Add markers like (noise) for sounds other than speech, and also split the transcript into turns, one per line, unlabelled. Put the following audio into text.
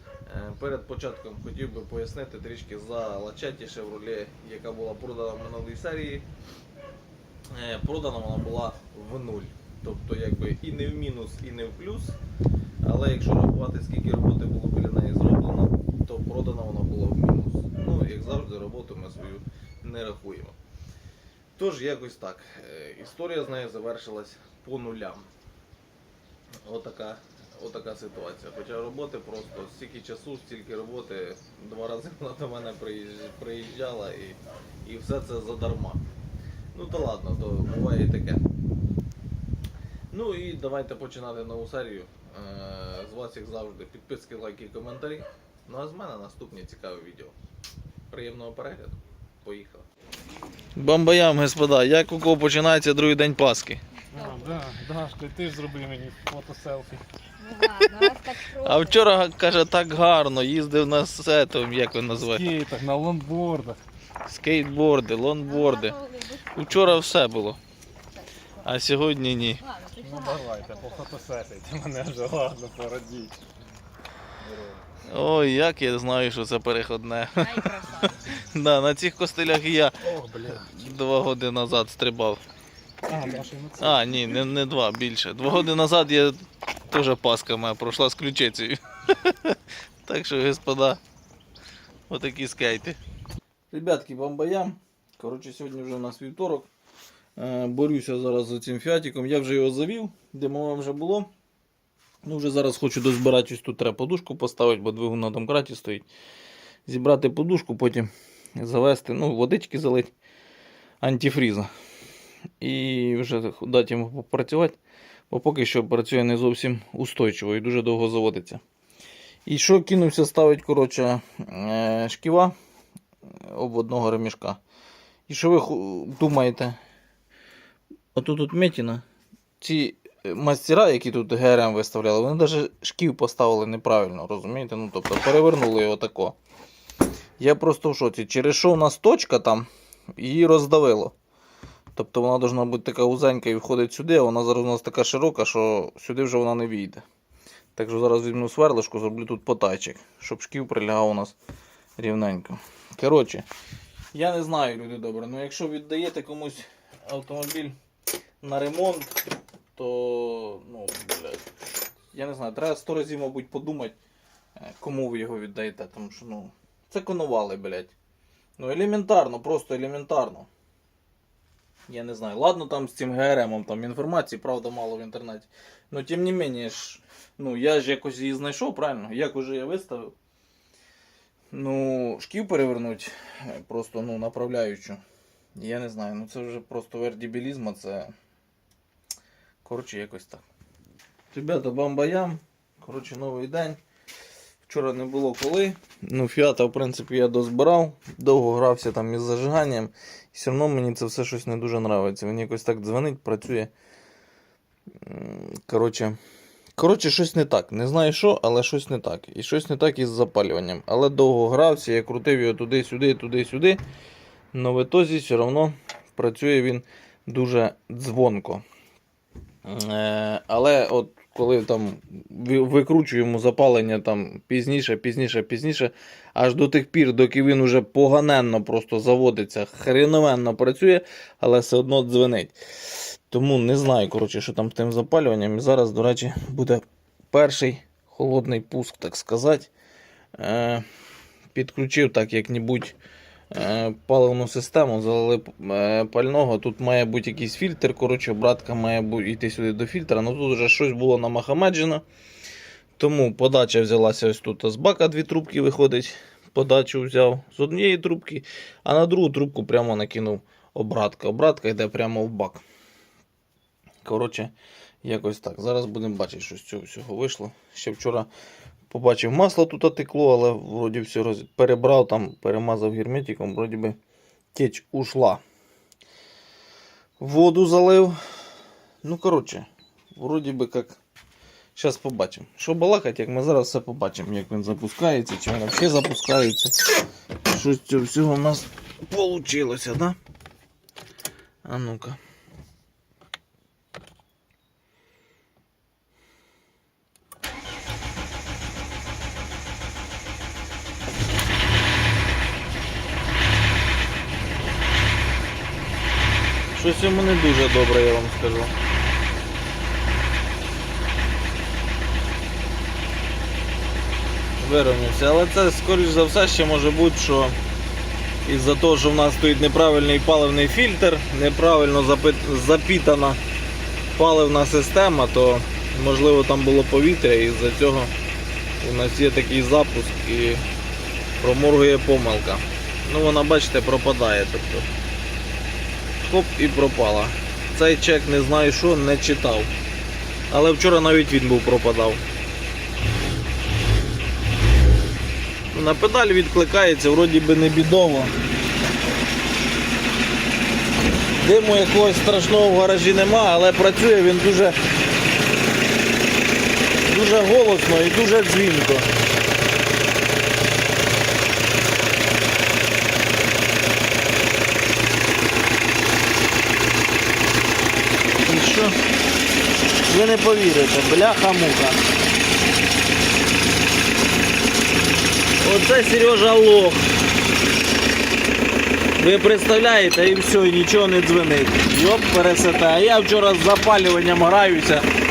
Е, Перед початком хотів би пояснити трішки за лачаті Chevrolet, яка була продана в минулій серії. Е, Продана вона була в нуль. Тобто якби і не в мінус, і не в плюс. Але якщо рахувати, скільки роботи було біля неї зроблено, то продана вона була в мінус. Ну, як завжди, роботу ми свою не рахуємо. Тож, якось так. Е, Історія з нею завершилась по нулям. Отака, отака ситуація. Хоча роботи просто стільки часу, стільки роботи, два рази вона до мене приїжджала і, і все це задарма. Ну то ладно, то буває і таке. Ну і давайте починати нову серію. Е, З вас, як завжди, підписки, лайки коментарі. Ну а з мене наступні цікаві відео. Приємного перегляду. Поїхали. Бамбаям, господа, як у кого починається другий день Пасхи?
Да, Дашко, ти ж зроби мені фото селфі.
Ну ладно, раз так
А вчора каже так гарно, їздив на сетом, як він називає.
Скейтах, на лонгбордах.
Скейтборди, лонборди. Учора все було, а сьогодні ні.
Ладно,
Ну давайте, пофотосесайте мене вже ладно, порадіть.
Ой, як я знаю, що це переходне.
Ай. (laughs)
Да, на цих костилях і я
Ох,
два роки назад стрибав.
А,
ні, не, не два, більше. Два роки назад я теж паска моя пройшла з ключицею. (laughs) Так що, господа, отакі скейти. Ребятки, бамбаям. Коротше, сьогодні вже у нас вівторок. Е, Борюся зараз з цим фіатиком. Я вже його завів, димове вже було. Ну, вже зараз хочу дозбирати, ось тут треба подушку поставити, бо двигун на домкраті стоїть. Зібрати подушку, потім завести, ну, водички залить антифріза. І вже дати йому попрацювати, бо поки що працює не зовсім устойчиво і дуже довго заводиться. І що кинувся ставити, коротше, е, шківа об одного ремішка. І що ви думаєте? Отут тут метіна. Ці е, мастера, які тут ГРМ виставляли, вони навіть шків поставили неправильно, розумієте? Ну, тобто перевернули його тако. Я просто в шоці. Через що у нас точка там, її роздавило. Тобто вона повинна бути така узенька і входить сюди, а вона зараз у нас така широка, що сюди вже вона не війде. Так що зараз візьму сверлишку, зроблю тут потайчик, щоб шків прилягав у нас рівненько. Коротше, я не знаю, люди добре, ну якщо віддаєте комусь автомобіль на ремонт, то ну, блядь, я не знаю, треба сто разів, мабуть, подумати, е, кому ви його віддаєте, тому що ну, це конували, блядь. Ну, елементарно, просто елементарно. Я не знаю. Ладно, там з цим ГРМом там інформації, правда, мало в інтернеті. Ну, тим не менше, ну, я ж якось її знайшов, правильно? Як уже я виставив. Ну, шків перевернуть просто ну, направляючу. Я не знаю, ну це вже просто вердібілізм, а це. Коротше, якось так. Ребята, бамбаям. Коротше, новий день. Вчора не було коли. Ну, фіата, в принципі, я дозбирав. Довго грався там із зажиганням. І все одно мені це все щось не дуже подобається. Він якось так дзвонить, працює. Коротше, коротше, щось не так. Не знаю що, але щось не так. І щось не так із запалюванням. Але довго грався, я крутив його туди-сюди, туди-сюди. Но в ітозі все одно працює він дуже дзвонко. Е, але от коли там ви- викручуємо запалення там пізніше, пізніше, пізніше, аж до тих пір, доки він уже поганенно просто заводиться, хреновенно працює, але все одно дзвенить. Тому не знаю, коротше, що там з тим запалюванням. І зараз, до речі, буде перший холодний пуск, так сказати. Е, підключив так як-небудь паливну систему, залили е, пального. Тут має бути якийсь фільтр. Коротше, братка має йти сюди до фільтра. Ну тут вже щось було намахамеджено. Тому подача взялася ось тут з бака дві трубки виходить. Подачу взяв з однієї трубки, а на другу трубку прямо накинув обратка. Обратка йде прямо в бак. Коротше, якось так. Зараз будемо бачити, що з цього всього вийшло. Ще вчора побачив масло тут текло, але вроді все роз... перебрав там, перемазав герметиком, вроді би течь ушла. Воду залив. Ну, коротше, вроді би як. Зараз побачимо. Що балакать, як ми зараз все побачимо, як він запускається, чи він взагалі запускається. Що з цього всього у нас вийшло, да? А ну-ка. Щось йому не дуже добре, я вам скажу. Вирівнявся, але це скоріш за все ще може бути, що із-за того, що в нас стоїть неправильний паливний фільтр, неправильно запітана паливна система, то можливо там було повітря і з-за цього у нас є такий запуск і проморгує помилка. Ну вона, бачите, пропадає. Тобто. Хоп і пропала. Цей чек не знаю що, не читав. Але вчора навіть він був пропадав. На педаль відкликається, вроді би не бідово. Диму якогось страшного в гаражі нема, але працює він дуже, дуже голосно і дуже дзвінко. І що? Не повірите, бляха-муха. Оце Сережа лох. Ви представляєте, і все, і нічого не дзвенить. Йоп, пересете. А я вчора з запалюванням граюся.